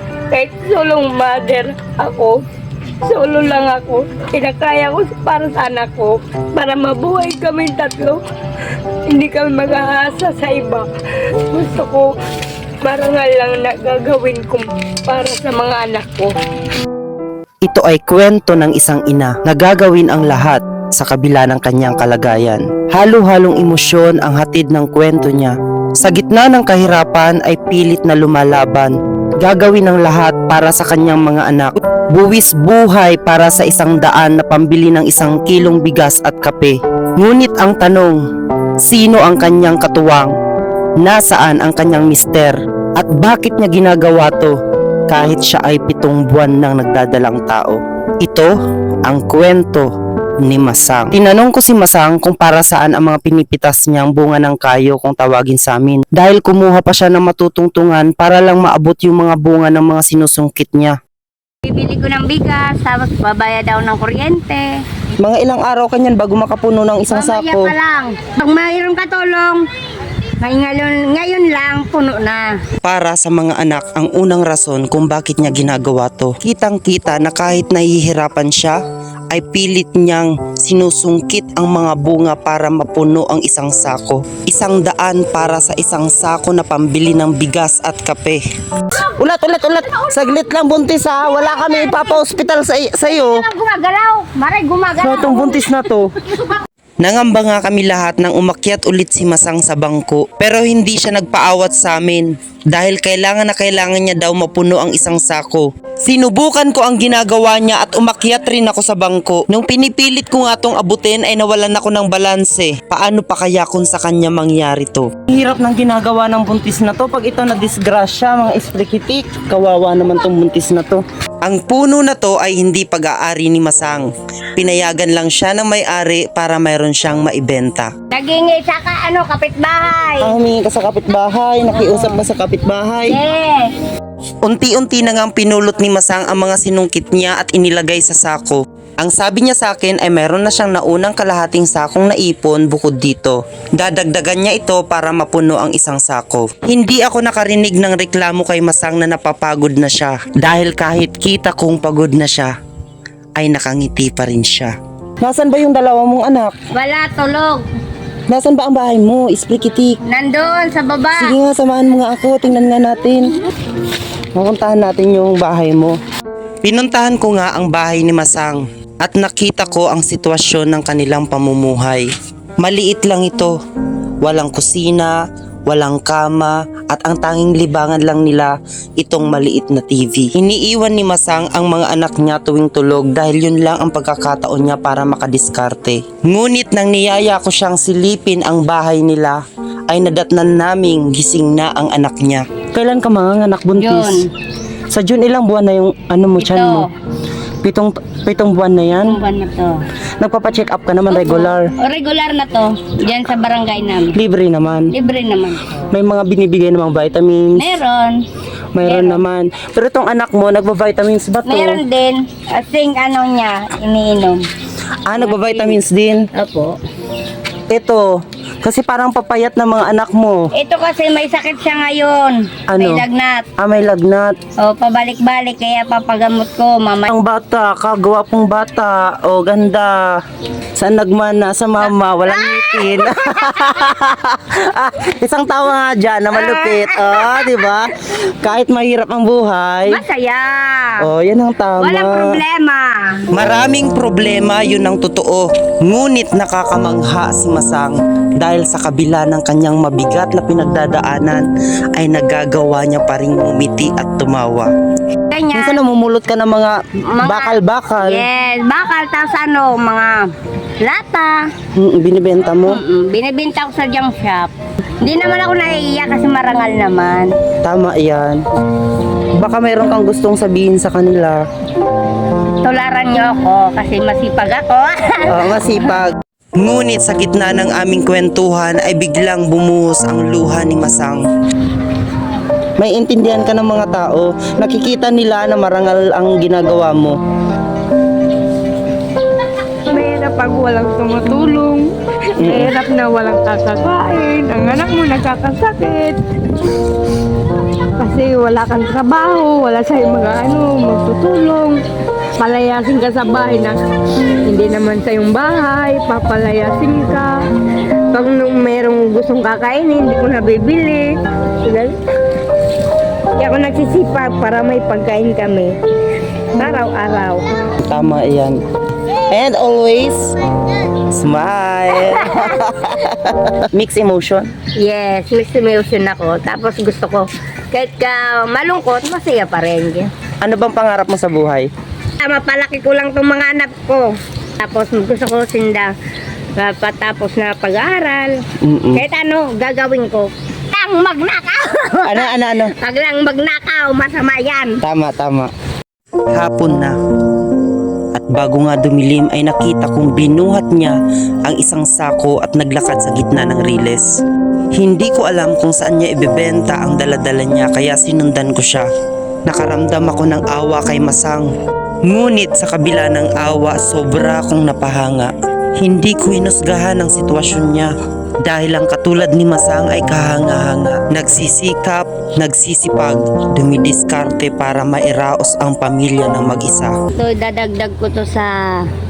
Kahit sulong mother ako, solo lang ako. Kinakaya ko para sa anak ko, para mabuhay kami tatlo. Hindi kami mag-aasa sa iba. Gusto ko marangal lang na gagawin ko para sa mga anak ko. Ito ay kwento ng isang ina na gagawin ang lahat sa kabila ng kanyang kalagayan. Halo-halong emosyon ang hatid ng kwento niya. Sa gitna ng kahirapan ay pilit na lumalaban. Gagawin ang lahat para sa kanyang mga anak. Buwis buhay para sa isang daan na pambili ng isang kilong bigas at kape. Ngunit ang tanong, sino ang kanyang katuwang? Nasaan ang kanyang mister? At bakit niya ginagawa to? kahit siya ay pitong buwan nang nagdadalang tao. Ito ang kwento ni Masang. Tinanong ko si Masang kung para saan ang mga pinipitas niyang bunga ng kayo kung tawagin sa amin. Dahil kumuha pa siya ng matutungtungan para lang maabot yung mga bunga ng mga sinusungkit niya. Bibili ko ng bigas, tapos babayad daw ng kuryente. Mga ilang araw kanyan bago makapuno ng isang Mamaya sako. pa lang. Pag mayroong katulong, ngayon, ngayon lang, puno na. Para sa mga anak ang unang rason kung bakit niya ginagawa to. Kitang kita na kahit nahihirapan siya, ay pilit niyang sinusungkit ang mga bunga para mapuno ang isang sako. Isang daan para sa isang sako na pambili ng bigas at kape. Ulat, ulat, ulat! Saglit lang buntis ha! Wala kami ipapa-hospital sa, sa iyo. Gumagalaw. Maray, gumagalaw. buntis na to? Nangamba nga kami lahat nang umakyat ulit si Masang sa bangko. Pero hindi siya nagpaawat sa amin dahil kailangan na kailangan niya daw mapuno ang isang sako. Sinubukan ko ang ginagawa niya at umakyat rin ako sa bangko. Nung pinipilit ko nga tong abutin ay nawalan ako ng balanse. Paano pa kaya kung sa kanya mangyari to? Hirap ng ginagawa ng buntis na to pag ito na disgrasya mga esplikitik. Kawawa naman tong buntis na to. Ang puno na to ay hindi pag-aari ni Masang. Pinayagan lang siya ng may-ari para mayroon siyang maibenta. Nagingi sa ka, ano, kapitbahay. Ang humingi ka sa kapitbahay, nakiusap ka sa kapitbahay. Yes. Unti-unti na ngang pinulot ni Masang ang mga sinungkit niya at inilagay sa sako. Ang sabi niya sa akin ay meron na siyang naunang kalahating sakong naipon bukod dito. Dadagdagan niya ito para mapuno ang isang sako. Hindi ako nakarinig ng reklamo kay Masang na napapagod na siya dahil kahit kita kong pagod na siya, ay nakangiti pa rin siya. Nasaan ba yung dalawa mong anak? Wala, tulog. Nasaan ba ang bahay mo? Isplikitik. Nandun, sa baba. Sige nga, samahan mo nga ako. Tingnan nga natin. Mapuntahan natin yung bahay mo. Pinuntahan ko nga ang bahay ni Masang at nakita ko ang sitwasyon ng kanilang pamumuhay. Maliit lang ito. Walang kusina, walang kama, at ang tanging libangan lang nila itong maliit na TV. Iniiwan ni Masang ang mga anak niya tuwing tulog dahil yun lang ang pagkakataon niya para makadiskarte. Ngunit nang niyaya ko siyang silipin ang bahay nila, ay nadatnan naming gising na ang anak niya. Kailan ka mga anak Yun. Sa June ilang buwan na yung ano mo, tiyan mo? Ito. Pitong, pitong buwan na yan? Buwan na to. Nagpapacheck up ka naman regular. O, regular na to. Diyan sa barangay namin. Libre naman. Libre naman. May mga binibigay namang vitamins. Meron. Mayroon naman. Pero itong anak mo, nagpa-vitamins ba to? Meron din. Asing ano niya, iniinom. Ah, nagpa-vitamins din. Opo. Ito, kasi parang papayat ng mga anak mo. Ito kasi may sakit siya ngayon. Ano? May lagnat. Ah, may lagnat. O, pabalik-balik. Kaya papagamot ko, mama. Ang bata, kagawa pong bata. O, ganda. Saan nagmana sa mama? Walang ngipin. ah, isang tawa nga dyan na malupit. Oh, di ba? Kahit mahirap ang buhay. Masaya. Oh, yan ang tama. Walang problema. Maraming problema, yun ang totoo. Ngunit nakakamangha si Masang dahil sa kabila ng kanyang mabigat na pinagdadaanan ay nagagawa niya pa rin ngumiti at tumawa. Kanya. Minsan namumulot ka ng mga bakal-bakal. Yes, bakal. Tapos ano, mga lata. Mm, binibenta mo. Mm-mm. Binibinta ko sa junk shop. Hindi naman ako naiiyak kasi marangal naman. Tama yan. Baka mayroon kang gustong sabihin sa kanila. Tularan niyo ako kasi masipag ako. Oo, masipag. Ngunit sa gitna ng aming kwentuhan ay biglang bumuhos ang luha ni Masang. May intindihan ka ng mga tao. Nakikita nila na marangal ang ginagawa mo. Mahirap pag walang tumutulong. Mahirap na walang kakakain. Ang anak mo nagkakasakit. Kasi wala kang trabaho, wala sa'yo mga ano, magtutulong. Palayasin ka sa bahay na hindi naman sa yung bahay, papalayasin ka. Pag nung merong gustong kakainin, hindi ko nabibili. Kaya ako nagsisipag para may pagkain kami. Araw-araw. Tama yan. And always, smile. Mixed emotion. Yes, mixed emotion ako. Tapos gusto ko, kahit ka malungkot, masaya pa rin. Ano bang pangarap mo sa buhay? Ah, mapalaki ko lang tong mga anak ko. Tapos gusto ko sinda patapos na pag-aaral. Mm-mm. Kahit ano, gagawin ko. Ang magnakaw! Ano, ano, ano? Pag lang magnakaw, masama yan. Tama, tama. Hapon na. At bago nga dumilim ay nakita kong binuhat niya ang isang sako at naglakad sa gitna ng riles. Hindi ko alam kung saan niya ibebenta ang daladala niya kaya sinundan ko siya. Nakaramdam ako ng awa kay Masang. Ngunit sa kabila ng awa sobra akong napahanga. Hindi ko hinusgahan ang sitwasyon niya. Dahil ang katulad ni Masang ay kahanga-hanga. Nagsisikap, nagsisipag, dumidiskarte para mairaos ang pamilya ng mag-isa. Ito, dadagdag ko to sa